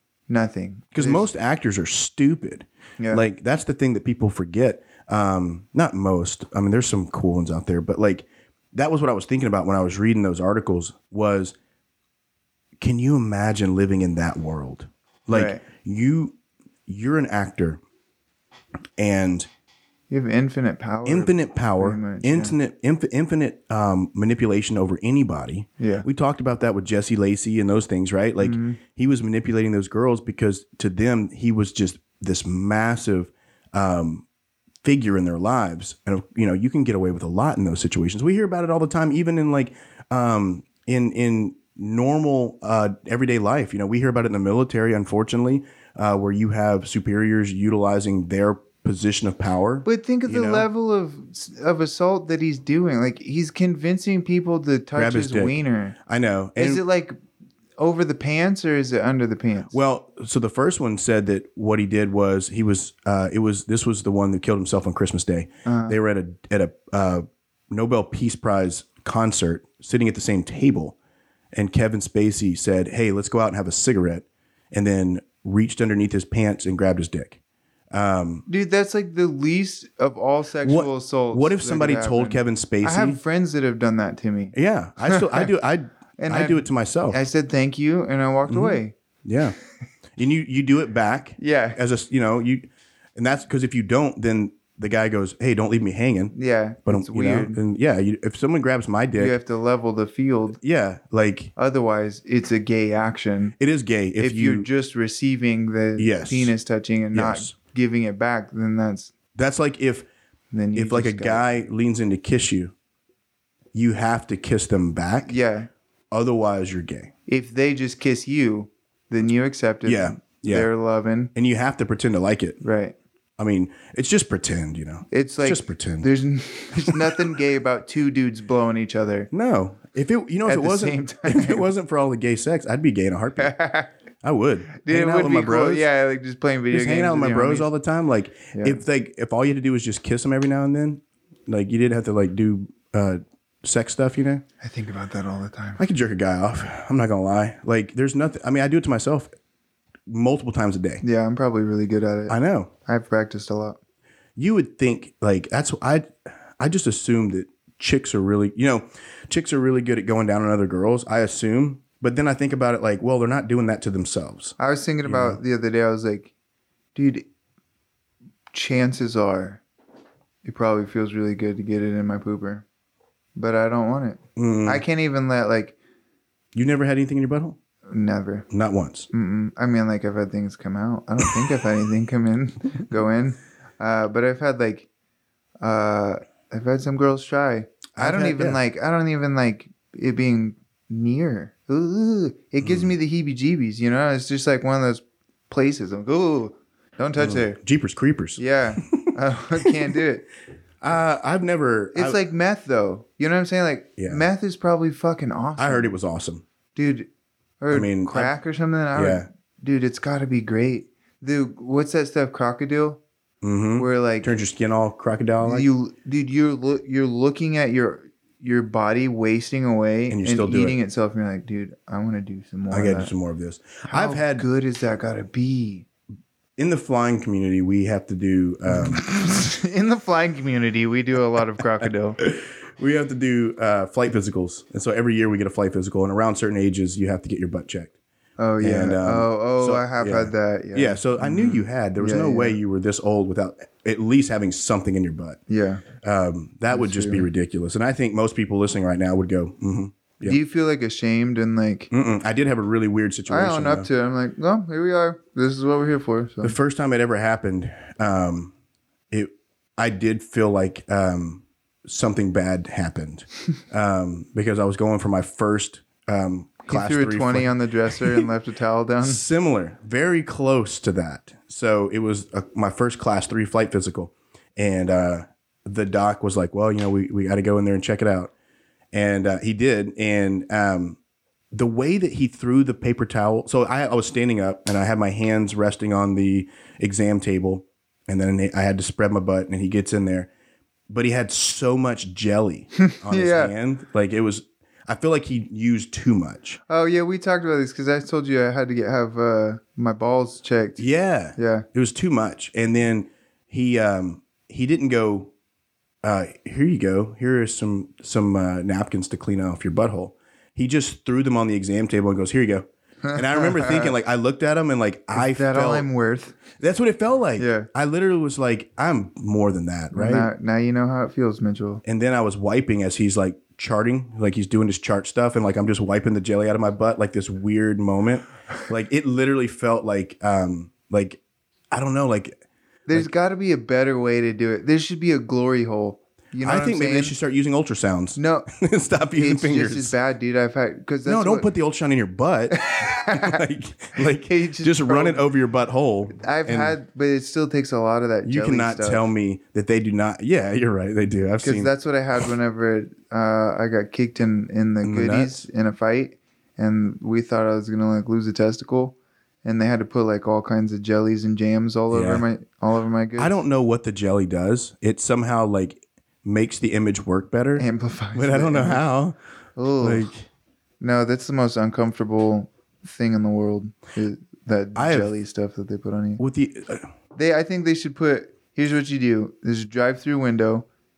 nothing. Because There's- most actors are stupid. Yeah. Like that's the thing that people forget. Um, not most. I mean, there's some cool ones out there, but like that was what I was thinking about when I was reading those articles. Was can you imagine living in that world? Like Right. you, you're an actor, and you have infinite power. infinite power, pretty much, yeah. infinite inf- infinite um, manipulation over anybody. Yeah. Mm-hmm. we talked about that with Jesse Lacey and those things, right? Like he was manipulating those girls because to them he was just this massive um, figure in their lives, and you know you can get away with a lot in those situations. We hear about it all the time, even in like um, in in normal uh, everyday life. You know, we hear about it in the military, unfortunately, uh, where you have superiors utilizing their position of power. But think of you the know? level of of assault that he's doing. Like he's convincing people to touch Grab his his, dick. wiener. I know. is it like over the pants or is it under the pants? Well, so the first one said that what he did was he was uh, it was this was the one that killed himself on Christmas Day. Uh-huh. They were at a at a uh, Nobel Peace Prize concert, sitting at the same table, and Kevin Spacey said, "Hey, let's go out and have a cigarette," and then reached underneath his pants and grabbed his dick. Dude, that's like the least of all sexual What, assaults. what if that somebody could told happen. Kevin Spacey? I have friends that have done that to me. yeah, I still I do I And I, I- do it Mm-hmm. to myself. I said thank you and I walked away. yeah, and you you do it back. Yeah. as a s- you know you, and that's because if you don't, then the guy goes, "Hey, don't leave me hanging." Yeah. But it's you know, weird. and yeah, you, if someone grabs my dick, You have to level the field. yeah, like Otherwise, it's a gay action. it is gay. If, If, you, you, are just receiving the Yes. penis touching and Yes. not giving it back, then that's that's like if then you if like a just guy got- leans in to kiss you, you have to kiss them back. Yeah. Otherwise, you're gay. If they just kiss you, then you accept it. Yeah. Yeah. they're loving. and you have to pretend to like it. Right. I mean, it's just pretend, you know. It's like just pretend. There's n- there's nothing gay about two dudes blowing each other. No, if it you know if At it the wasn't same time. if it wasn't for all the gay sex, I'd be gay in a heartbeat. I would. Dude, it Hanging out would with be my cool. bros. Yeah, like just playing video just games. hanging out with my your bros homies. all the time. Like if like if all you had to do was just kiss them every now and then, like you didn't have to like do uh sex stuff. You know, I think about that all the time. I could jerk a guy off. I'm not gonna lie. Like there's nothing. I mean, I do it to myself multiple times a day. Yeah, I'm probably really good at it. I know. I've practiced a lot. you would think like that's I I just assume that chicks are really you know chicks are really good at going down on other girls. I assume, but then I think about it like, well, they're not doing that to themselves. I was thinking about the other day. I was like, dude, chances are it probably feels really good to get it in my pooper, but I don't want it. Mm. I can't even let like You never had anything in your butthole, never. not once. Mm-mm. I mean, like I've had things come out. I don't think I've had anything come in, go in. Uh, but I've had like, uh, I've had some girls try. I I've don't had- even yeah. like. I don't even like it being near. Ooh, it gives Mm. me the heebie-jeebies. You know, it's just like one of those places. I'm like, ooh, don't touch there. Mm. Jeepers creepers. Yeah, I can't do it. Uh, I've never. It's I, like meth, though. You know what I'm saying? Like Yeah. meth is probably fucking awesome. I heard it was awesome. dude. Or I mean, crack or something. I would- Yeah. dude, it's got to be great. Dude, what's that stuff? Crocodile, Mm-hmm. where like Turns your skin all crocodile like. you, dude, you're loo- you're looking at your your body wasting away And and, you still do eating itself, and you're like, dude, I want to do some more. I of got to do that. some more of this. How I've had good is that got to be? in the flying community. We have to do. Um, In the flying community, we do a lot of crocodile. we have to do uh, flight physicals, and so every year we get a flight physical, and around certain ages, you have to get your butt checked. Oh yeah. And, um, oh oh, so- I have yeah. had that. Yeah. Mm-hmm. Yeah, so I knew you had. There was Yeah, no yeah. way you were this old without at least having something in your butt. Yeah. Um, that would just be ridiculous. And I think most people listening right now would go, mm-hmm. Yeah. Do you feel like ashamed and like Mm-mm. I did have a really weird situation. I own up though. to it? I'm like, well, here we are. This is what we're here for. So the first time it ever happened, um, it I did feel like um, something bad happened um, because I was going for my first um, he class threw a three twenty flight- on the dresser and left a towel down. similar, very close to that. So it was uh my first class three flight physical, and uh, the doc was like, "Well, you know, we, we got to go in there and check it out," and uh, he did. And um, the way that he threw the paper towel, so I, I was standing up and I had my hands resting on the exam table, and then I had to spread my butt, and he gets in there, but he had so much jelly on his Yeah. hand, like it was. I feel like he used too much. Oh yeah, we talked about this because I told you I had to get have uh, my balls checked. Yeah. Yeah. It was too much. And then he um he didn't go uh here you go. Here is some some uh, napkins to clean off your butthole. He just threw them on the exam table and goes, "Here you go." And I remember thinking like I looked at him and like I Is that felt all I'm worth? That's what it felt like. Yeah. I literally was like I'm more than that, right? Now, now you know how it feels, Mitchell. and then I was wiping as he's like charting, like he's doing his chart stuff, and like I'm just wiping the jelly out of my butt, like this weird moment. Like it literally felt like, um, like I don't know, like There's got to be a better way to do it. There should be a glory hole. You know, I what think I'm maybe they saying? should start using ultrasounds. No, No, stop using it's fingers. just as bad, dude. I've had because no, don't what, put the ultrasound in your butt. like, like He just, just run it probed- over your butthole. I've and had, but it still takes a lot of that. You jelly cannot stuff. tell me that they do not. Yeah, you're right. They do. I've because seen. that's what I had whenever uh, I got kicked in in the the goodies in a fight, and we thought I was gonna like lose a testicle, and they had to put like all kinds of jellies and jams all Yeah. over my all over my good. I don't know what the jelly does. It somehow like makes the image work better, amplify, but I don't know how. Like no, that's the most uncomfortable thing in the world. is that I have- jelly stuff that they put on you. with the uh, They, I think they should put. Here's what you do: there's a drive-through window.